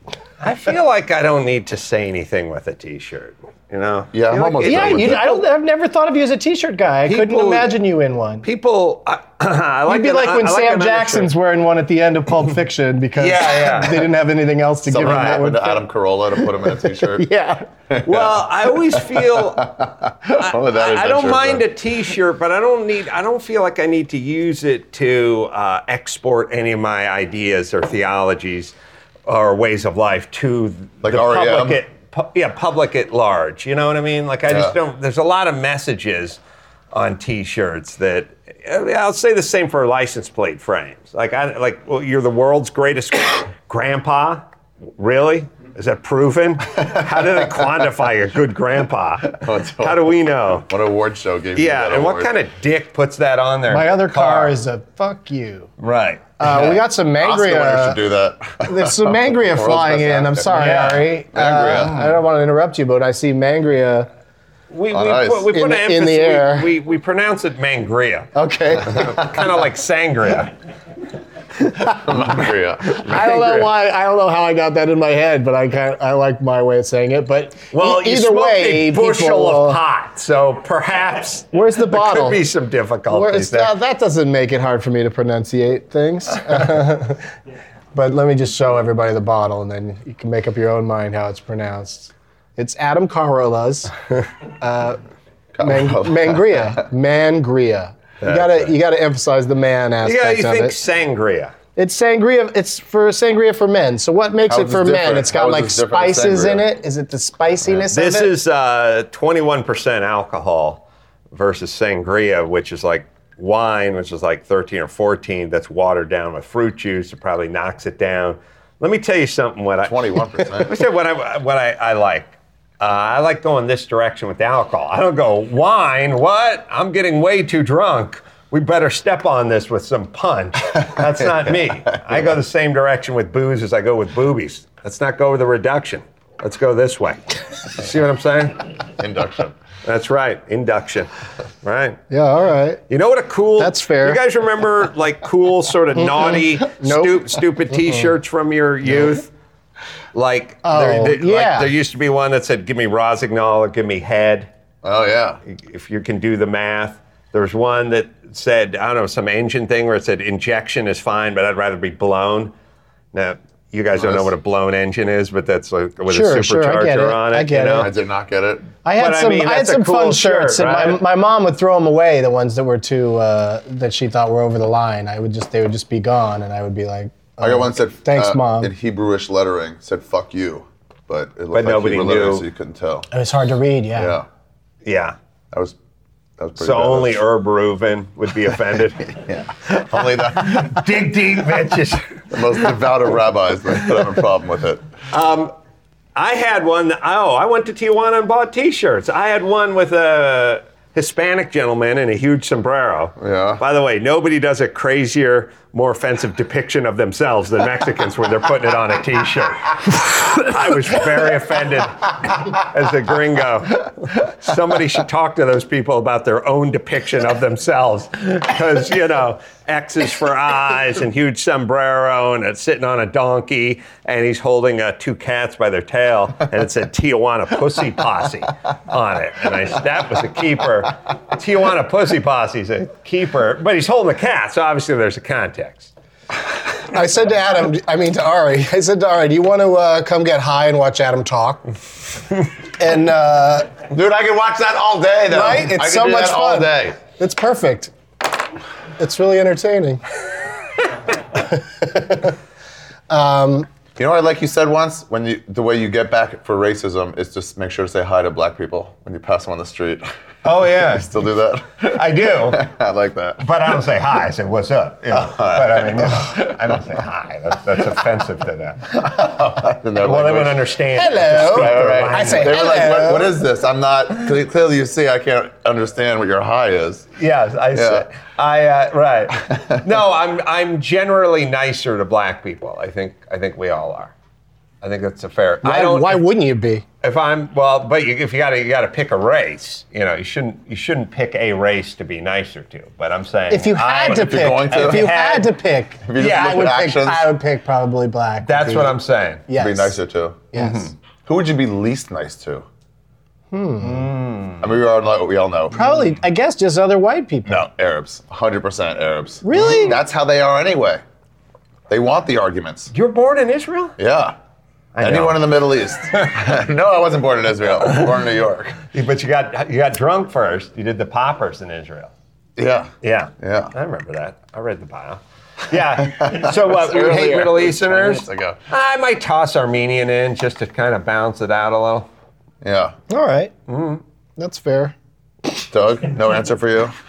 I feel like I don't need to say anything with a T-shirt. You know? Yeah, I feel I'm like almost it- done Yeah, with you, that. I don't, I've never thought of you as a T-shirt guy. I couldn't People- imagine you in one. people. I, I like You'd be an- like I- when I like an Sam undershirt. Jackson's wearing one at the end of Pulp Fiction because Yeah, yeah. they didn't have anything else to Something give him. that happened would to Adam Carolla to put him in a fit. t-shirt. Yeah. Well, I always feel Oh, that I, I don't adventure, mind bro. a T-shirt, but I don't need. I don't feel like I need to use it to uh, export any of my ideas or theologies or ways of life to Like E the REM? public. At, pu- yeah, public at large. You know what I mean? Like I just Yeah. don't. There's a lot of messages on T-shirts that. I mean, I'll say the same for license plate frames. Like I like well, you're the world's greatest grandpa. Really? Is that proven? How do they quantify a good grandpa? Oh, it's How do we know? What award show gave you that Yeah, and what award? kind of dick puts that on there? My other car uh, is a fuck you. right. Uh, we got some Oscar winner should mangria. do that? There's some mangria World's flying best in. I'm actor. sorry, Yeah. Ari. Uh, Mangria. I don't want to interrupt you, but I see mangria. we we on ice. put, we put In an the- in emphasis. the air. We, we we pronounce it mangria, Okay. kind of like sangria. Mangria. I don't know why. I don't know how I got that in my head, but I kind I like my way of saying it. But Well, e- you either smoked way, a bushel people, will- of pot, so perhaps Where's the there bottle? could be some Where difficulties is- there. now, that doesn't make it hard for me to pronunciate things. but let me just show everybody the bottle, and then you can make up your own mind how it's pronounced. It's Adam Carolla's uh, man- Mangria. Mangria. You gotta, you gotta emphasize the man aspect yeah, you of think it. sangria? It's sangria. It's for sangria for men. So what makes How it is for this men? different? It's How got is like this different than spices in sangria? it. Is it the spiciness This of it? is uh, 21% alcohol versus sangria, which is like wine, which is like 13 or 14. That's watered down with fruit juice. It probably knocks it down. Let me tell you something. What I Twenty-one percent. Let me say what I what I, I like. Uh, I like going this direction with alcohol. I don't go wine. What? I'm getting way too drunk. We better step on this with some punch. That's not me. I go the same direction with booze as I go with boobies. Let's not go with the reduction. Let's go this way. You see what I'm saying? Induction. That's right. Induction. Right. yeah. All right. You know what a cool. That's fair. You guys remember like cool, sort of naughty, Nope. stu- stupid T-shirts from your youth? Like, Oh, there, there- yeah. like there used to be one that said, "Give me Rosignol" or "Give me head." Oh yeah. If you can do the math, there was one that said, I don't know, some engine thing where it said, "Injection is fine, but I'd rather be blown." Now. You guys don't know Nice. what a blown engine is, but that's like with Sure, a sure, I supercharger get it. on it. I get you know? I did not get it. I had But I some. I, mean, had that's a some fun cool shirt, shirts, and right? my, my mom would throw them away. The ones that were too uh, that she thought were over the line. I would just they would just be gone, and I would be like, I "Oh, got one that said thanks, uh, mom." in Hebrewish lettering said "fuck you," but it looked like nobody Hebrew lettering, knew. so you couldn't tell. It was hard to read. Yeah. Yeah, Yeah. that was that was pretty. So badass. only Herb Reuven would be offended. only the, dig deep, bitches. the most devout of rabbis that have a problem with it. I had one. that- Oh, I went to Tijuana and bought T-shirts. I had one with a Hispanic gentleman in a huge sombrero. Yeah. By the way, nobody does a crazier, more offensive depiction of themselves than Mexicans when they're putting it on a T-shirt. I was very offended as a gringo. Somebody should talk to those people about their own depiction of themselves, because you know X's for eyes and huge sombrero and it's sitting on a donkey and he's holding uh, two cats by their tail and it said Tijuana Pussy Posse on it and I, that was a keeper. Tijuana Pussy Posse is a keeper, but he's holding a cat, so obviously there's a context. I said to Adam, I mean to Ari, I said to Ari, "Do you want to uh, come get high and watch Adam talk?" and uh, Dude, I could watch that all day, though. Right? It's I could so do much that all fun. day. it's perfect. It's really entertaining. You know what? Like you said once, when you the way you get back for racism is just make sure to say hi to black people when you pass them on the street. Oh yeah, Still do that. I do. I like that. But I don't say hi. I say what's up. you know. But I mean, you know, I don't say hi. That's, that's offensive to them. In their Well, they language. wouldn't understand. Hello. Right, right, right. Oh, I say, they were like, "Hello." what, what is this? I'm not. cle- Clearly, you see, I can't understand what your high is. Yes, I say. Yeah. I uh, right. No, I'm I'm generally nicer to black people. I think I think we all are. I think that's a fair. I Why, don't. why wouldn't you be? if I'm well, but you, if you got to you got to pick a race, you know, you shouldn't you shouldn't pick a race to be nicer to. But I'm saying If you I- had to if you're pick, going to- if you had to pick, you just Yeah, I look at would I, think actions, I would pick probably black. would That's be- what I'm saying. Yes. be nicer to. Yes. Who would you be least nice to? Hmm. I mean, we all know. We all know. Probably, I guess, just other white people. No, Arabs. 100% Arabs. Really? That's how they are anyway. They want the arguments. You're born in Israel. Yeah. know. Anyone in the Middle East. no, I wasn't born in Israel. I was born in New York. But you got you got drunk first. You did the poppers in Israel. Yeah. Yeah. Yeah. I remember that. I read the bio. Yeah. So what? That's we hate earlier. Middle Easterners. Minutes ago. I might toss Armenian in just to kind of balance it out a little. Yeah. All right. That's fair. Doug, no answer for you?